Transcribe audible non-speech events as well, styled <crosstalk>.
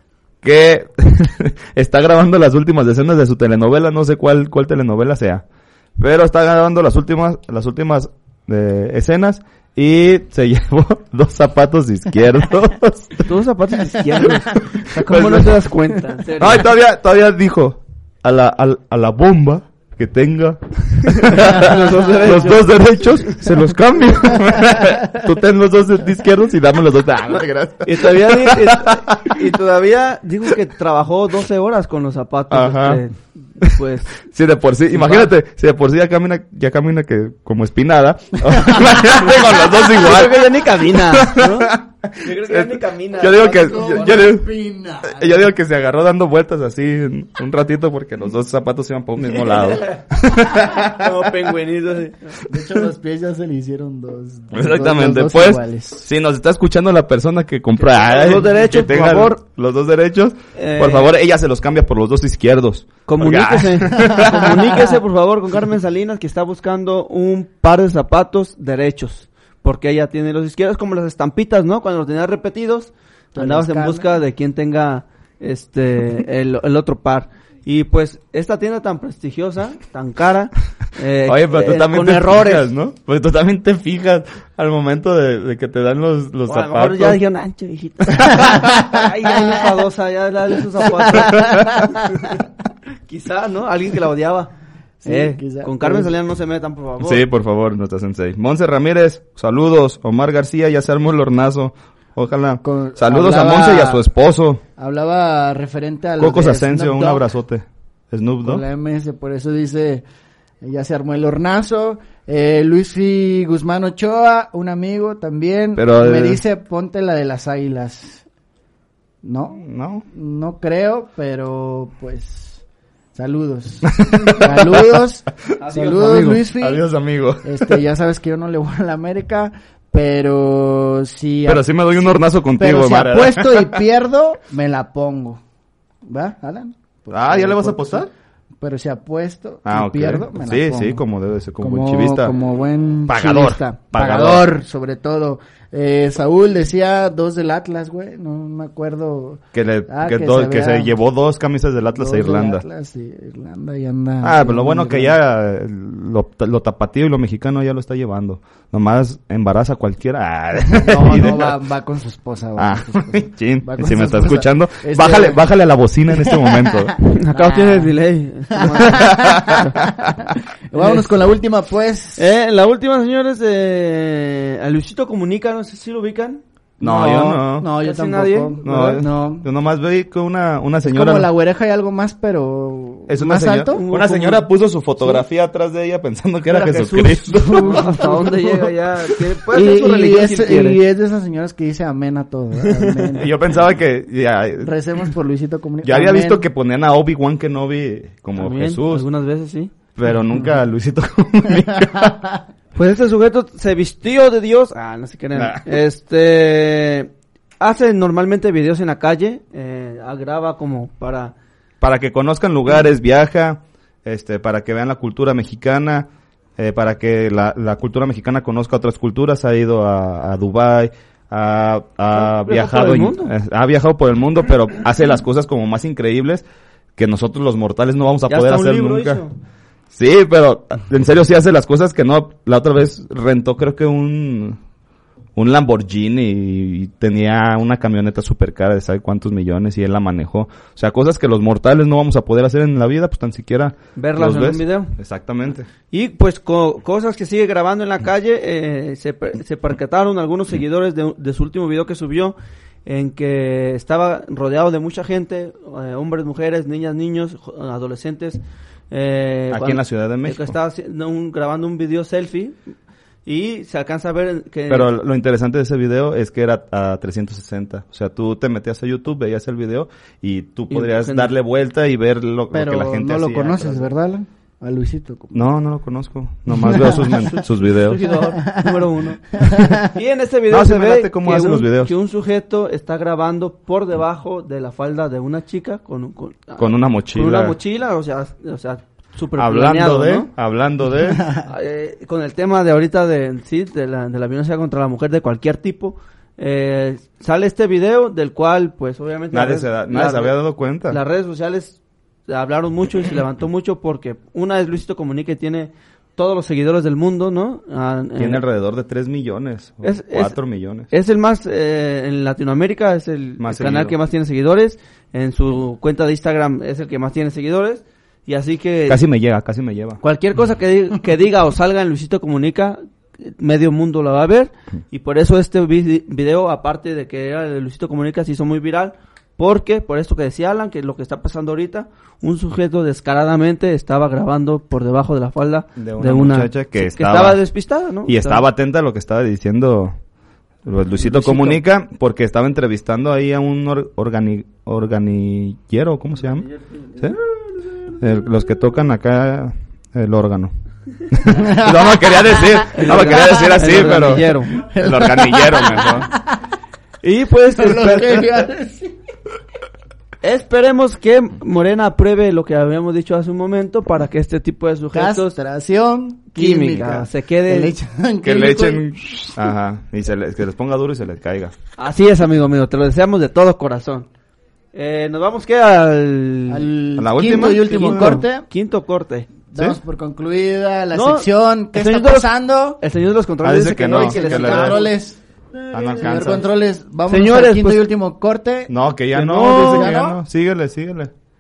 que <laughs> está grabando las últimas escenas de su telenovela, no sé cuál, cuál telenovela sea. Pero está grabando las últimas, las últimas eh, escenas y se <laughs> llevó dos <laughs> zapatos izquierdos. Todos <laughs> zapatos izquierdos. O sea, ¿cómo Pues, no te das cuenta? En serio. No, y todavía, todavía dijo a la, al- a, la bomba que <laughs> tenga los, dos derechos, se los cambio. <laughs> Tú ten los dos de izquierdos y dame los dos. de- Ah, no, gracias. <laughs> Y todavía, <laughs> di- y, y todavía digo que trabajó 12 horas con los zapatos. Ajá. eh, pues, Si de por sí, imagínate, si de por sí ya camina, ya camina que como espinada. <laughs> imagínate <laughs> con los Yo creo dos que igual. ya ni camina. ¿no? Yo creo que ya ni camina. Yo digo que, <laughs> yo, yo digo, yo digo que se agarró dando vueltas así un un ratito porque los dos zapatos iban por un mismo lado. Como pingüinito, así. De hecho, los pies ya se le hicieron dos. dos- Exactamente, dos- dos pues iguales. si nos está escuchando la persona que compra los dos ay, derechos, que por tenga favor. los dos derechos, Eh, por favor, ella se los cambia por los dos izquierdos. Comuníquese, Porque, <laughs> ay, comuníquese por favor con Carmen Salinas que está buscando un par de zapatos derechos, porque ella tiene los izquierdos como las estampitas, ¿no? Cuando los tenías repetidos, Te andabas los en cambia. busca de quien tenga este el, el otro par. Y pues esta tienda tan prestigiosa, tan <laughs> cara, <laughs> eh, ah, Oye, pero tú eh, también con te errores. fijas, ¿no? Pues tú también te fijas al momento de, de que te dan los, los O a lo mejor zapatos. ya dijeron, ancho, <laughs> viejita. Ay, ya es enfadosa, ya dale sus zapatos. <laughs> quizá, ¿no? Alguien que la odiaba. Sí, Eh, quizá. Con Carmen Salinas no se metan, por favor. Sí, por favor, nuestra sensei. Monse Ramírez, saludos. Omar García, ya se armó el hornazo. Ojalá. Con- saludos hablaba- a Monse y a su esposo. Hablaba referente al. Cocos Asensio, un abrazote. Snoop Con Dogg. la MS, por eso dice, eh, ya se armó el hornazo. Eh, Luis Fi Guzmán Ochoa, un amigo también, Pero, me eh, dice, ponte la de las águilas. No, No. no creo, pero pues, <laughs> saludos. saludos, saludos amigo. Luis Fi. Adiós, amigo. Este, ya sabes que yo no le voy a la América, pero si... Pero sí me doy un hornazo contigo, pero si Omar. apuesto y pierdo, me la pongo. ¿Va, Alan? <laughs> Ah, ¿ya le vas a apostar? Pero si apuesto Ah, y ok. pierdo, me la Sí, pongo. sí, como debe ser, como, buen chivista. Como buen Pagador, chivista. pagador. Pagador, sobre todo. Eh, Saúl decía dos del Atlas, güey. No me acuerdo. Que, le, Ah, que, que do- se que se vea. llevó dos camisas del Atlas Dos a del Irlanda. Atlas y Irlanda y anda. Ah, pero lo bueno que Irlanda. ya eh, lo, lo tapatío y lo mexicano ya lo está llevando. Nomás embaraza a cualquiera. Ah. <laughs> No, Y de- no, va, va con su esposa. <laughs> va Ah, con su esposa. chin, Va con si su me está esposa. escuchando, Este- bájale, bájale a la bocina en <laughs> este momento. <laughs> Acá Ah. tiene <laughs> delay. <laughs> Vámonos con la última, pues. eh, la última, señores, eh, a Luisito Comunica, no sé si lo ubican. No, yo no. No, yo Casi tampoco. nadie. No, No, no. Yo nomás vi que una, una Es señora... como la oreja y algo más, pero. es una ¿Más señora- alto? Una señora puso su fotografía atrás de ella pensando que era, Era Jesús. <laughs> Jesucristo. <laughs> ¿Hasta dónde <laughs> llega ya? Tiene- Puede ser Y, su y religión si es, quiere. y es de esas señoras que dice amén a todo. ¿eh? Amén. Yo pensaba que ya, <laughs> Recemos por Luisito Comunica. yo había Amén. visto que ponían a Obi-Wan Kenobi como También, Jesús, Algunas veces sí. pero nunca a Luisito <laughs> Comunica. Pues este sujeto se vistió de Dios. Ah, no se crean. Nah. Este. Hace normalmente videos en la calle. Eh, graba como para. para que conozcan lugares, viaja, este, para que vean la cultura mexicana, eh, para que la, la cultura mexicana conozca otras culturas, ha ido a, a Dubai, ha, ha Ah, viajó viajado por el y- mundo. eh, ha viajado por el mundo, pero hace las cosas como más increíbles que nosotros los mortales no vamos a Ya poder hasta un hacer libro nunca. hizo. Sí, pero en serio sí hace las cosas que no. La otra vez rentó creo que un un Lamborghini y tenía una camioneta súper cara de sabe cuántos millones y él la manejó. O sea, cosas que los mortales no vamos a poder hacer en la vida, pues tan siquiera Verlas los en un video. Exactamente. Y pues co- cosas que sigue grabando en la calle, eh, se, per- se percataron algunos seguidores de, de su último video que subió en que estaba rodeado de mucha gente, eh, hombres, mujeres, niñas, niños, jo- adolescentes. eh, Aquí cuando- en la Ciudad de eh, México. Estaba haciendo un- grabando un video selfie y se alcanza a ver que... Pero lo interesante de ese video es que era a 360. O sea, tú te metías a YouTube, veías el video y tú Y podrías gente- darle vuelta y ver lo, lo Pero que la gente no lo hacía conoces, atrás. ¿verdad, Alan? A Luisito. <laughs> No, no lo conozco. Nomás veo sus, men- sus videos. <laughs> Seguidor número uno. Y en este video No, sí se me ve late cómo que, hacen un, los videos. que un sujeto está grabando por debajo de la falda de una chica con, un- con, ah, Con una mochila. Con una mochila, o sea, o sea súper Hablando planeado, de, ¿no? <laughs> hablando de. Eh, con el tema de ahorita de, sí, de, la, de la violencia contra la mujer de cualquier tipo, eh, sale este video del cual, pues obviamente... las nadie redes- se, da- nadie las- se había dado cuenta. Las redes sociales hablaron mucho y se levantó mucho porque una es Luisito Comunica y tiene todos los seguidores del mundo, ¿no? Ah, eh, Tiene alrededor de 3 millones. Es- 4 es- millones. Es el más, eh, en Latinoamérica, es el Más canal seguido. que más tiene seguidores. En su cuenta de Instagram es el que más tiene seguidores. Y así que... Casi me llega, casi me lleva. Cualquier cosa que, di- <laughs> que diga o salga en Luisito Comunica, medio mundo la va a ver. Y por eso este vi- video, aparte de que era de Luisito Comunica, se hizo muy viral. Porque, por esto que decía Alan, que lo que está pasando ahorita, un sujeto descaradamente estaba grabando por debajo de la falda De una muchacha que estaba- despistada, ¿no? Y estaba atenta a lo que estaba diciendo pues, Luisito Comunica, porque estaba entrevistando ahí a un or- organi- organillero, ¿cómo se llama? ¿Sí? El- los que tocan acá el órgano. <laughs> no me quería decir, no me quería decir así, El pero. organillero. El organillero, mejor. Y <laughs> pues, esper- Pero esperemos que Morena apruebe lo que habíamos dicho hace un momento para que este tipo de sujetos Castración Química, química. se quede- Que le echan Que le químico y- eh. echen. Ajá. Y se les- que les ponga duro y se les caiga. Así es, amigo mío, te lo deseamos de todo corazón. Eh, Nos vamos que al... al ¿A la última? quinto y último quinto- corte. Quinto corte. Damos por concluida la No, sección. ¿Qué el señor está de los- pasando? El señor de los Ah, controles dice dice que, que no. no, y que que les le Señor da- encarga. Controles. Ah, no Señor alcanza. Controles, vamos Señores, al quinto y pues- último corte. No, que ya Que no. no, dice que ¿ya ya no? no. Síguele, síguele.